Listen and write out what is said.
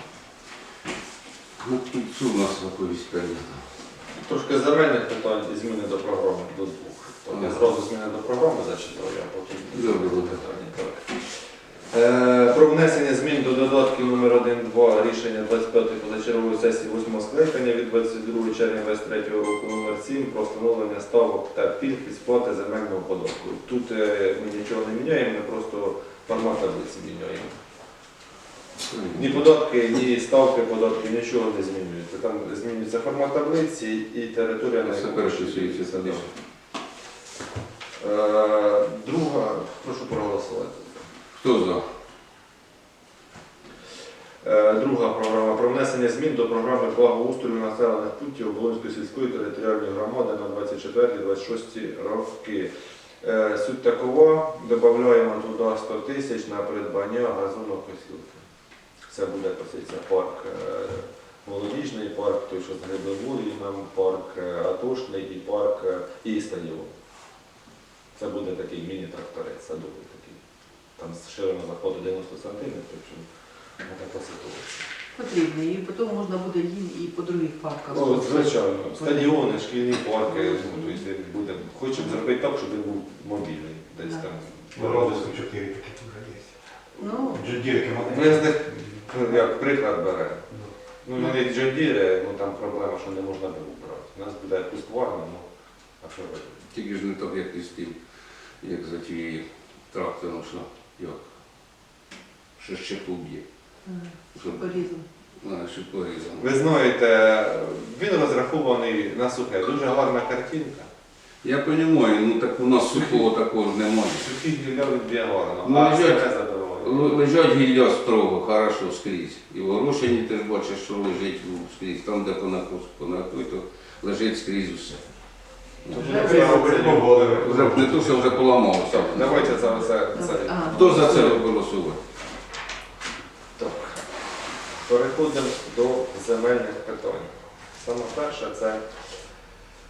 Ну, тут у нас оповістка? Трошки земельних питань і зміни до програми до двох. Тобто зразу зміни до програми зачитав, я потім Добре. зроблю питання. Так. Е, Про внесення змін до додатків номер 1-2 рішення 25-ї позачергової сесії 8 скликання від 22 червня 23 року номер 7 про встановлення ставок та пільг і сплати земельного податку. Тут е, ми нічого не міняємо, ми просто формат таблиці міняємо. Ні податки, ні ставки податків, нічого не змінюється. Там змінюється формат таблиці і територія на Це яку да. Е, Друга, прошу проголосувати. Хто за? Е, Друга програма про внесення змін до програми благоустрою населених пунктів Оболонської сільської територіальної громади на 24-26 роки. Е, Суть такова, додаємо туди 100 тисяч на придбання газонокосілки. Це буде коситься парк е, молодіжний, парк той, що з Грибової, нам парк Атошний і парк і стадіон. Це буде такий міні-тракторець садовий. Там ширина заходу 90 сантиметрів, щоб можна посипувати. Потрібно, і потім можна буде їм і по других парках. Ну, звичайно, стадіони, шкільні парки, ну, буде, хочемо зробити так, щоб він був мобільний десь там. Морозовську 4 таких вже є. Ну, Джодірки Ми з них ну, як приклад беремо. Ну, вони джодіри, ну там проблема, що не можна було брати. У нас буде пускварна, ну, а що робити? Тільки ж не так, як і з тим, як за тією трактором, що як. Що ще поб'є. Що порізано. Ви знаєте, він розрахований на сухе. Дуже гарна картинка. Я розумію, ну так у нас сухого такого ж немає. Сухі гілля відб'є гарно, Ну, а лежать. сухе задоволення. Лежать гілля строго, хорошо скрізь. І в теж бачиш, що лежить ну, скрізь. Там, де понакуй, то лежить скрізь усе. Вже не то, що вже поламалося. Давайте за це. Хто за це голосувати? Так. Переходимо до земельних питань. Саме перше це